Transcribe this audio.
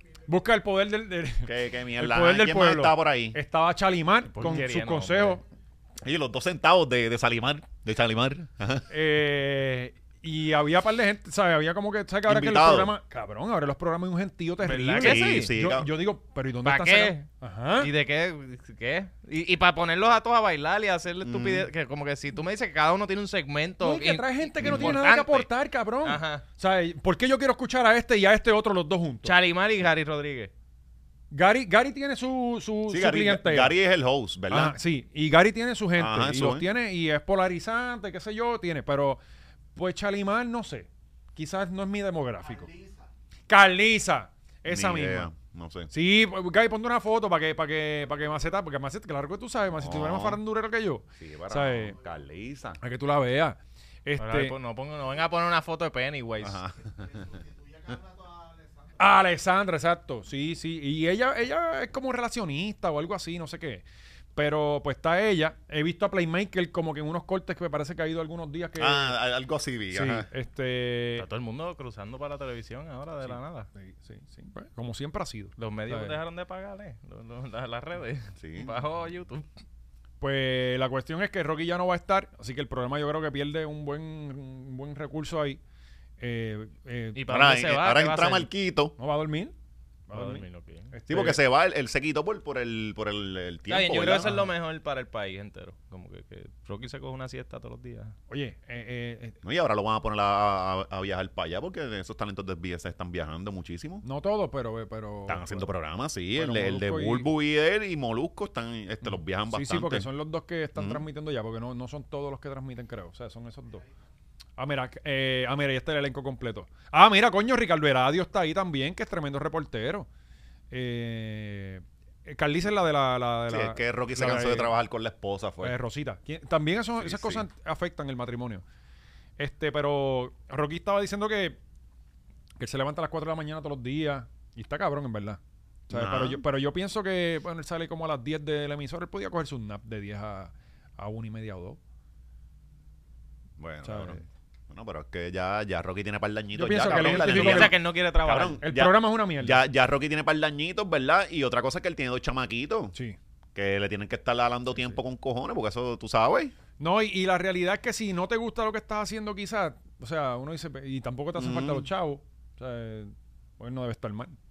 busca el poder del. del- ¿Qué, qué el mierda? poder del ¿Quién pueblo. Eh. más está por ahí? Estaba Chalimar con Porquería, sus no, consejos. hombre. Y los dos centavos de, de Salimar. De Salimar. Ajá. eh, y había par de gente, ¿sabes? Había como que. ¿Sabes que ahora que los Invitado. programas. Cabrón, ahora los programas hay un gentío terrible. ¿Verdad que sí? yo, cabrón. yo digo, pero ¿y dónde ¿Pa' están qué? sacando? Ajá. ¿Y de qué? ¿Qué? Y, y para ponerlos a todos a bailar y hacerle estupidez. Que como que si tú me dices que cada uno tiene un segmento. No, y que in- trae gente que no tiene nada que importante. aportar, cabrón. Ajá. O sea, ¿por qué yo quiero escuchar a este y a este otro los dos juntos? Chalimar y Gary Rodríguez. Gary, Gary tiene su, su, Sí, su Gary, clientela. Gary es el host, ¿verdad? Ajá, Ah, sí, y Gary tiene su gente. Ajá, y eso los es. tiene, y es polarizante, qué sé yo, tiene. Pero, pues Chalimar, no sé. Quizás no es mi demográfico. Carliza. Esa Ni misma. idea, No sé. Sí, pues, Gaby, ponte una foto para que, para que, para que Maceta, porque Maceta, claro que tú sabes, Maceta, tú eres No. más farandurero que yo. Sí, para ¿Sabes? Carliza. Para que tú la veas. Ahora le Este, pon- no, pongo, no venga a poner una foto de Pennywise. Ajá. Alessandra, exacto. Sí, sí. Y ella, ella es como relacionista o algo así, no sé qué. Pero pues está ella. He visto a Playmaker como que en unos cortes que me parece que ha ido algunos días que. Ah, a- algo así, vi, sí, ajá. este. Está todo el mundo cruzando para la televisión ahora de la nada. Sí, sí, sí. Pues, Como siempre ha sido. Los medios Está bien. dejaron de pagar, ¿eh? Los- los- las, las redes. Sí. Bajo YouTube. Pues la cuestión es que Rocky ya no va a estar, así que el programa yo creo que pierde un buen, un buen recurso ahí. Eh, eh, ¿Y para Ahora, dónde eh, se va? ahora ¿Qué va a entra hacer? Marquito. ¿No va a dormir? Va a dormir, ok. Este, Sí, porque se va, él, él se quitó por, por el, por el, el tiempo. Está bien, yo creo ¿verdad? que eso es lo mejor para el país entero. Como que, que Rocky se coge una siesta todos los días. Oye, eh, eh, eh, No, y ahora lo van a poner a, a- a viajar para allá porque esos talentos de BS están viajando muchísimo. no todo, pero... eh, pero Están haciendo programas, sí. Bueno, el, de- el de Molusco y- Mm. Bulbu y él y Molusco están, este, los viajan Sí, bastante. sí, porque son los dos que están Ujú. transmitiendo ya, porque no, no son todos los que transmiten, creo. O sea, son esos dos. Ah, mira, eh, ah, mira, ahí está el elenco completo. Ah, mira, coño, Ricardo Heradio está ahí también, que es tremendo reportero. Eh, eh, Carliza es la de la... la de Sí, la- es que Rocky se la cansó de de- trabajar con la esposa, fue. Eh, Rosita. ¿Quién- También eso- Pues, Sí, esas sí. cosas afectan el matrimonio. Este, pero Rocky estaba diciendo que, que él se levanta a las 4 de la mañana todos los días. Y está cabrón, en verdad. O sea, Nah. pero, yo, pero yo pienso que, bueno, él sale como a las 10 del emisor. Él podía coger su nap de 10 a, a 1 y media o 2. bueno, Chabrón. eh, bueno, pero es que ya, ya Rocky tiene par de añitos. Yo pienso ya, que cabrón, le la identifico nena- Piensa que él no quiere trabajar. Cabrón, El Ya. programa es una mierda. ya, ya Rocky tiene par de añitos, ¿verdad? Y otra cosa es que él tiene dos chamaquitos Sí. que le tienen que estar dando tiempo con cojones porque eso tú sabes. No, y, y la realidad es que si no te gusta lo que estás haciendo, quizás, o sea, uno dice, y tampoco te hacen Mm. falta los chavos, o sea, eh, pues no debe estar mal.